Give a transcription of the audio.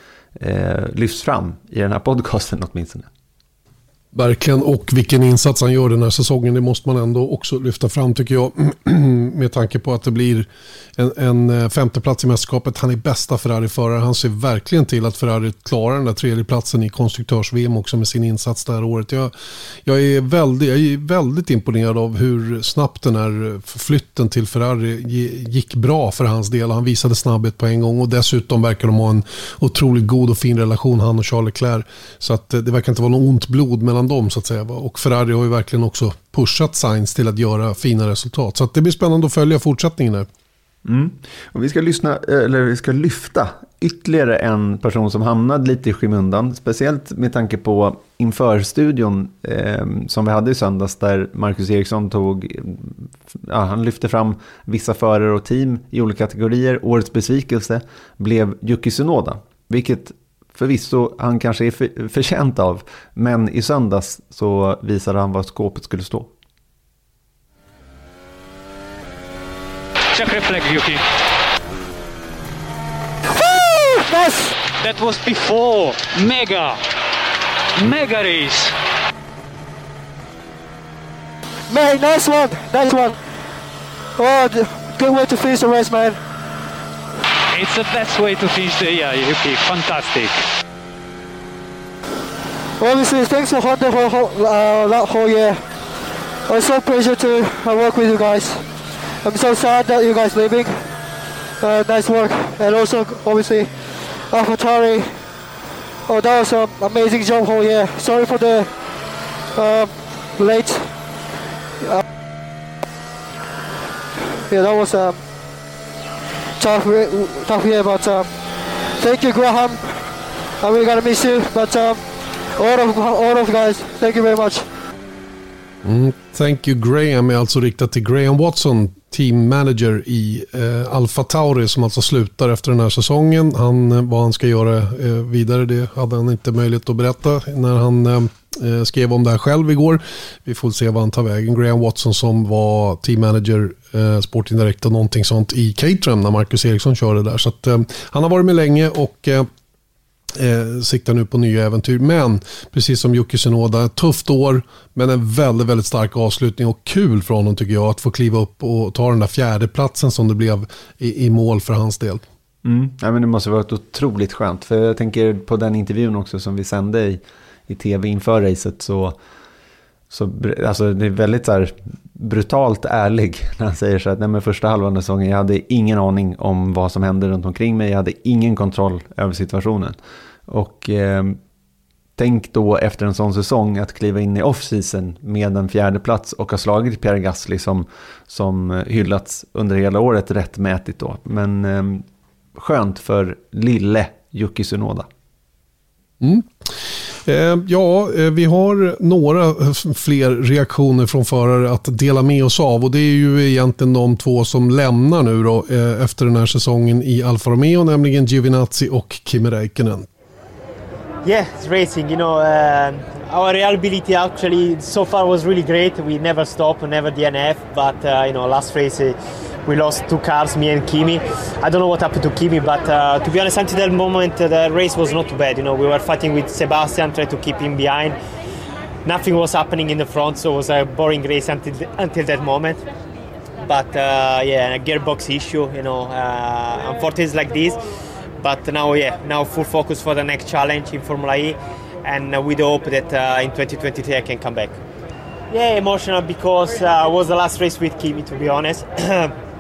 eh, lyfts fram i den här podcasten åtminstone. Verkligen, och vilken insats han gör den här säsongen. Det måste man ändå också lyfta fram tycker jag. Med tanke på att det blir en, en eh, femteplats i mästerskapet. Han är bästa Ferrari-förare. Han ser verkligen till att Ferrari klarar den där tredjeplatsen i konstruktörs-VM också med sin insats det här året. Jag, jag, är väldigt, jag är väldigt imponerad av hur snabbt den här flytten till Ferrari gick bra för hans del. Han visade snabbhet på en gång och dessutom verkar de ha en otroligt god och fin relation han och Charles Leclerc. Så att eh, det verkar inte vara något ont blod mellan dem så att säga. Och Ferrari har ju verkligen också pushat Sainz till att göra fina resultat. Så det blir spännande att följa fortsättningen här. Mm. Och vi ska, lyssna, eh, eller vi ska lyfta ytterligare en person som hamnade lite i skymundan. Speciellt med tanke på inför-studion eh, som vi hade i söndags där Marcus Eriksson tog, ja, han lyfte fram vissa förare och team i olika kategorier. Årets besvikelse blev Yuki Tsunoda, vilket förvisso han kanske är för, förtjänt av. Men i söndags så visade han var skåpet skulle stå. Check reflect, Yuki. Woo! Nice! That was before. Mega. Mega race. Man, nice one. Nice one. Oh, good way to finish the race, man. It's the best way to finish the year, Yuki. Fantastic. Obviously, thanks for for whole, uh, that whole year. It was so pleasure to uh, work with you guys. I'm so sad that you guys leaving. Uh, nice work, and also obviously AlphaTauri. Oh, that was an amazing job whole year. Sorry for the uh, late. Uh, yeah, that was a tough, tough year, but um, thank you, Graham. I'm really gonna miss you, but um, all of all of guys, thank you very much. Mm, thank you Graham är alltså riktat till Graham Watson, team manager i eh, Alfa Tauri som alltså slutar efter den här säsongen. Han, eh, vad han ska göra eh, vidare det hade han inte möjlighet att berätta när han eh, eh, skrev om det här själv igår. Vi får se vad han tar vägen. Graham Watson som var team manager, eh, sporting director, någonting sånt i Caterham när Marcus Eriksson körde där. Så att, eh, han har varit med länge och eh, siktar nu på nya äventyr. Men precis som Jocke Sinoda, ett tufft år men en väldigt, väldigt stark avslutning och kul för honom tycker jag att få kliva upp och ta den där fjärdeplatsen som det blev i, i mål för hans del. Mm. Ja, men det måste varit otroligt skönt. För jag tänker på den intervjun också som vi sände i, i tv inför racet. Så, så alltså, det är väldigt så här, brutalt ärlig när han säger så att nej, men första halvan av säsongen jag hade ingen aning om vad som hände runt omkring mig. Jag hade ingen kontroll över situationen. Och eh, tänk då efter en sån säsong att kliva in i off-season med en fjärde plats och ha slagit Pierre Gasly som, som hyllats under hela året rättmätigt då. Men eh, skönt för lille Yuki Sunoda. Mm. Eh, ja, eh, vi har några eh, fler reaktioner från förare att dela med oss av och det är ju egentligen de två som lämnar nu då efter den här säsongen i Alfa Romeo, nämligen Giovinazzi och Kimi Räikkönen. Yeah, it's racing. You know, uh, our reliability actually so far was really great. We never stopped, never DNF, but uh, you know, last race uh, we lost two cars, me and Kimi. I don't know what happened to Kimi, but uh, to be honest, until that moment, uh, the race was not too bad. You know, we were fighting with Sebastian, trying to keep him behind. Nothing was happening in the front, so it was a boring race until until that moment. But uh, yeah, a gearbox issue. You know, uh, unfortunately, like this. But now, yeah, now full focus for the next challenge in Formula E, and uh, the hope that uh, in 2023 I can come back. Yeah, emotional because uh, it was the last race with Kimi, to be honest.